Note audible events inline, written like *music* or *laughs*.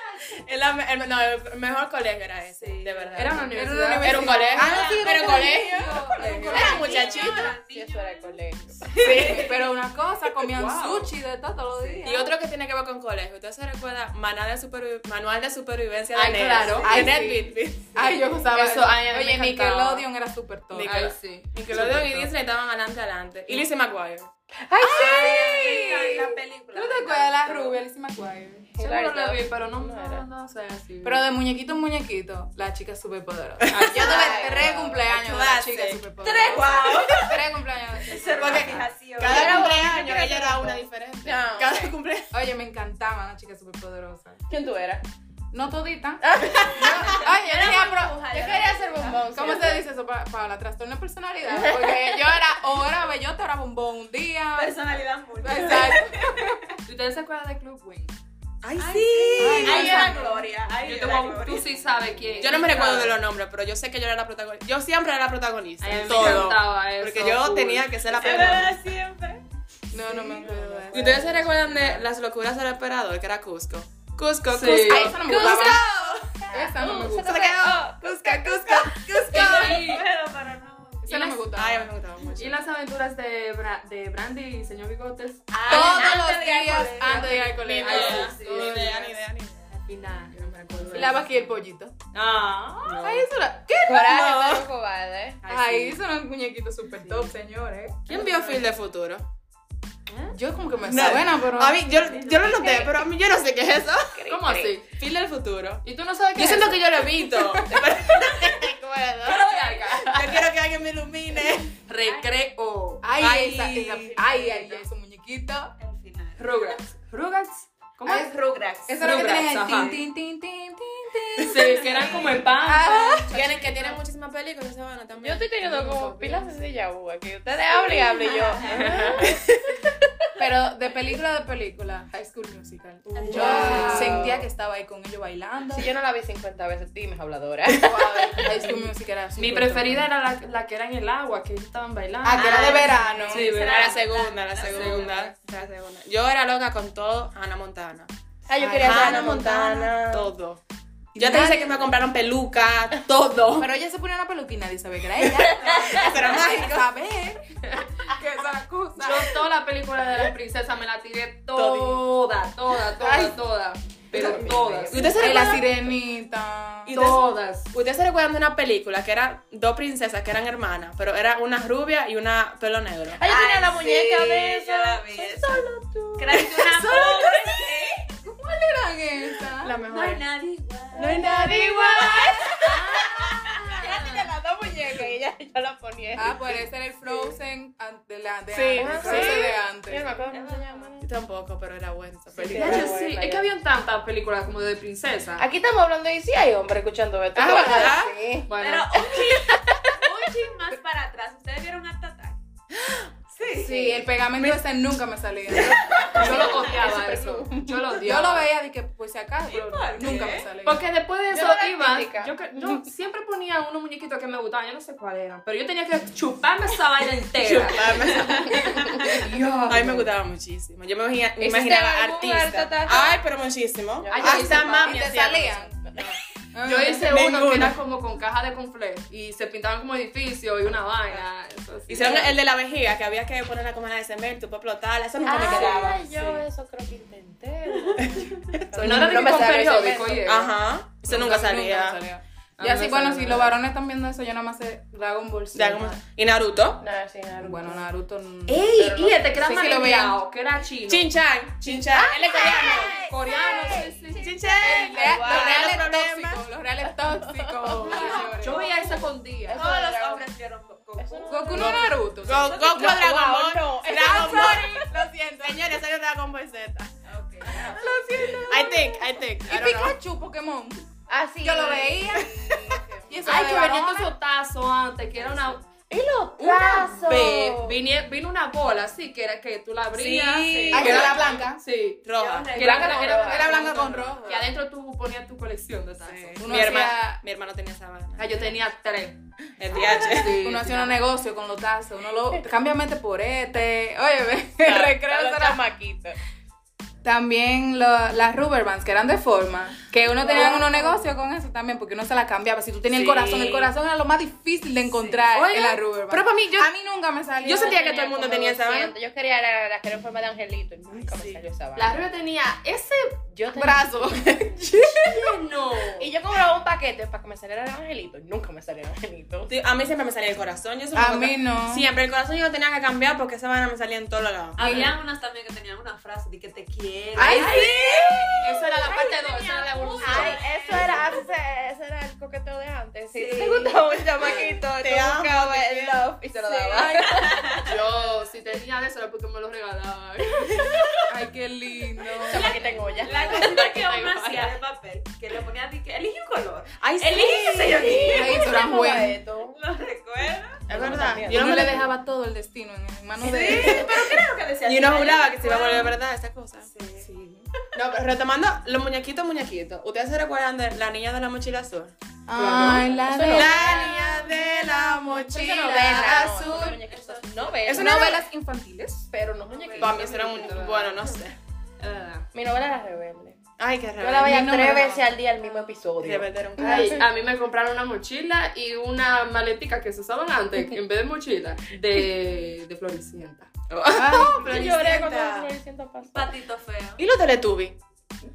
Es la me- el, no, el mejor colegio era ese, de verdad. Era Era una una universidad. Era un colegio. Ah, sí, era era un un colegio. Era muchachita. Sí, eso era el colegio. Pero una cosa, comían Wow. sushi de todo, todos los días. Y otro que tiene que ver con colegio. Ustedes se recuerdan Manual de, Supervi- Manual de Supervivencia de Ay, Ned. claro. De Ay, Ned sí. Whitfield. Ay, yo gustaba Eso, eso. ay, a mí Oye, me encantaba. Nickelodeon era súper top. Nickel- Ay, sí. Nickelodeon y Súper Disney estaban adelante, adelante. Y Lizzie McGuire. ¡Ay, Ay, sí! La película. ¿Tú te acuerdas de la rubia, Lizzie McGuire? top. Seguro la vi, pero no, no, no sé así. Pero de muñequito en muñequito, la chica es súper poderosa. Ah, Yo tuve tres cumpleaños de la chica súper poderosa. Tres, wow. Tres cumpleaños de la chica. Esa era una fijación. Cada cumpleaños ella era una diferente. Cada cumpleaños. Oye, me encantaba la chica súper poderosa. ¿Quién tú eras? No *laughs* todita. Yo- oye, yo quería, pro- yo quería ser bombón. ¿Cómo se dice eso, Pa- Paola? Trastorno de personalidad. *laughs* Porque yo era, o era bellota, era bombón un día. Personalidad múltiple. Exacto. ¿Ustedes se acuerdan de Club Wing? Ay, sí. Ahí era Gloria. Ahí Yo era tengo- Gloria. tú sí sabes quién. Yo no me recuerdo de los nombres, pero yo sé que yo era la protagonista. Yo siempre era la protagonista. Ay, a mí en me todo. encantaba eso, Porque yo full. tenía que ser la Se protagonista. ve de siempre. No, no me acuerdo de ¿Y eso. ustedes se recuerdan de las locuras del emperador, que era Cusco? Cusco, Sí. Cusco. Ay, esa no me gustaba. Esa no me Cusco, gusta. se quedó. Cusco, Cusco, Cusco. Y- Pero, pero no. Esa no me gustaba. Ay, a mí me gustaba mucho. Y las aventuras de, Bra- de Brandy y señor Bigotes. Todos antes los de ir al días colegio. antes de ir al colegio. Ni idea, sí, ni sí. idea, ni idea, ni idea. Al final, yo no me acuerdo. Y lava aquí el pollito. Ah. Ay, eso era. ¿Qué? Coraje, pero cobarde. Ay, eso era un muñequito súper top, señores. ¿Quién vio Phil de Futuro? Yo como que me Nadie. suena, pero. A mí, yo, yo lo noté, pero a mí yo no sé qué es eso. ¿Cómo así? Phil del Futuro. ¿Y tú no sabes qué Yo es siento eso? que yo lo evito. *laughs* Yo lo voy a cargar. Yo quiero que alguien me ilumine. Recreo. Ay, Ay. esa, esa- ay, ay, ese muñequito. El final. Rugrats. Rugrats. ¿Cómo Ay, es? Rugrats. Eso es lo que Rugrats, tenés el ajá. tin, tin, tin, tin, tin, tin. Sí, que eran como en pan. Tienen que tienen muchísimas películas esa vaina Yo también. estoy teniendo como pilas de déjà vu, que ustedes hablen y hablen y *laughs* yo. Pero de película de película, High School Musical. Yo Wow. sentía que estaba ahí con ellos bailando. Si yo no la vi 50 veces, dime, *laughs* habladora. Wow, High School Musical era Mi súper preferida era la, la que era en el agua, que ellos estaban bailando. top. Ah, que era de verano. Sí, Era verano. la segunda, la segunda. La segunda. Yo era loca con todo Hannah Montana. Ah, yo quería ser Hannah Montana. Todo. Ya te dice que me compraron peluca, *laughs* todo. Pero ella se ponía una peluca y nadie sabía que era ella. Pero Hay que mágico. saber que esa cosa. Yo toda la película de las princesas me la tiré toda, toda, toda, toda. Pero todas. ¿Y ustedes se Y la recuerdan? sirenita. Y- Todas. Ustedes se recuerdan de una película que eran dos princesas que eran hermanas, pero era una rubia y una pelo negro. Ah, yo tenía Ay, la muñeca sí, de eso. yo la vi esa. Solo tú. Crees que *laughs* una pobre. ¿Cuál eran esas? La No hay mejor. nadie igual. No hay nadie igual. Ella tenía las dos muñecas y ella yo la ponía. *laughs* Ah, por ese era el Frozen an- de la de Sí, antes. sí. Frozen de Yo no me antes. acuerdo cómo se llama. ¿no? Yo Tampoco, pero era buena esa película. Ya, yo sí. Es que habían tantas películas como de princesa. Aquí estamos hablando y si hay hombre escuchando esto. Ah, ¿qué van a ¿verdad? decir? Pero Bueno, un *laughs* chin, un chin más para atrás. ¿Ustedes vieron a Tatay? Sí. Sí, el pegamento ese nunca me salía. *laughs* yo lo odiaba eso. *laughs* Yo lo Yo odiaba. lo veía de que pues si acaso, pero por qué? nunca me salía. Porque después de eso era iba. artística. Yo, que- *laughs* yo siempre ponía unos muñequitos que me gustaban, yo no sé cuál eran. Pero yo tenía que chuparme esa *laughs* vaina entera. *laughs* A mí me gustaba muchísimo. Yo me imagina- me ¿Hiciste imaginaba algún artista. arte, tata? Ay, pero muchísimo. Yo- Ay, yo hice Hasta mami ¿Y te hacía Ah, salían? Yo hice uno Ninguno. que era como con caja de confles y se pintaban como edificios y una vaina. Eso sí. Hicieron el de la vejiga, que había que poner la comida de cemento para explotarla. Eso nunca me quedaba. Ah, yo eso creo que *laughs* intenté. no era de que me con sale periódico ese y eso. Ajá. Eso nunca, me salía. salía. Y así, bueno, si los varones están viendo eso, yo nada más sé Dragon Ball Z. Dragon Ball. ¿Y Naruto? Nada, sí, nada. Bueno, Naruto. mm, ¡Ey! pero no Y este que era sé si más lo vean. que era chino. Chinchan. Chinchan. Él es coreano. Coreano, sí, sí. Chinchan. Rea- Wow. Los reales Los problemas. tóxicos. Los reales *laughs* tóxicos. señores. Yo veía esa con día. Todos los hombres vieron Goku. Goku no Naruto. Ah, Go- Goku Dragon Ball. Dragon Ball. Lo siento. Señores, soy Dragon Ball Z. Lo siento. I think, I think. I Y don't know. Pikachu, Pokémon. Así. Yo lo veía. Y eso Ay, era que de venía con varones. esos tazos antes, que era una. Y los Una tazos. vez vine- vino una bola así, que era que tú la abrías. Sí. Ay, Ay, que Ah, era era blanca. Sí. Roja. Que era, era, era- Era blanca con rojo. Que adentro tú ponías tu colección de tazos. Uno Mi, hermano, hacía- mi hermano tenía esa vaina. Ah, yo tenía tres. El DH. Uno hacía unos negocios con los tazos. Uno lo. Cámbiame este por este. Oye, ve, *laughs* el recreo Recreo será- de chamaquito. También lo- las rubber bands que eran de forma, que uno tenía unos negocios con eso también, porque uno se las cambiaba. Si tú tenías el corazón, el corazón era lo más difícil de encontrar en la rubber band. pero para mí, yo- a mí nunca me salió. yo sentía que todo el mundo tenía esa vaina. Yo quería la, la que era en forma de angelito y nunca me salió esa vaina. La rubia tenía ese Yo tenía- brazo. no. Y yo compraba un paquete para que me saliera el angelito y nunca me salió el angelito. Sí, A mí siempre me salía el corazón. Yo A mí no. Siempre el corazón yo lo tenía que cambiar porque esa vaina me salía en todos lados. Habían unas también que tenían una frase de que te quiero. Ay, sí. Esa era la parte 2, esa era la evolución. Ay, eso era, antes, eso era el coqueteo de antes. Si te gustaba un chamaquito, te amo, buscaba el love y se lo daba. *laughs* Yo, si tenía de eso, era porque me lo regalaban. Ay, qué lindo. Chamaquita en olla. La *laughs* cosita que Está uno igual. hacía de papel, que le ponía de que elige un color. Ay, sí. Elige, señorita. Ay, eso era ¿Cómo va bueno. esto? ¿Lo recuerdas? Es verdad. Yo no le dejaba todo el destino en manos de Sí, pero claro que decía. Y uno "Ay, juraba yo que se iba a recuerdo". volver verdad esa cosa. Sí. No, pero retomando los muñequitos, muñequitos. ¿Ustedes se recuerdan de la niña de la mochila azul? Ay, Ah, la de La niña de la Eso no mochila era, Novela, no, azul. muñequitos, novelas. Eso no era- novelas infantiles. pero no muñequitos. Para mí eso era un... Bueno, no sé. Mi novela era rebelde. Ay, qué Yo la raro. veía Mi tres novela. veces al día el mismo episodio. Ay, a mí me compraron una mochila y una maletica que se usaban *laughs* antes, en vez de mochila, de, de floricienta. *laughs* Yo lloré cuando me siento pasar. Patito feo. ¿Y los Teletubbies?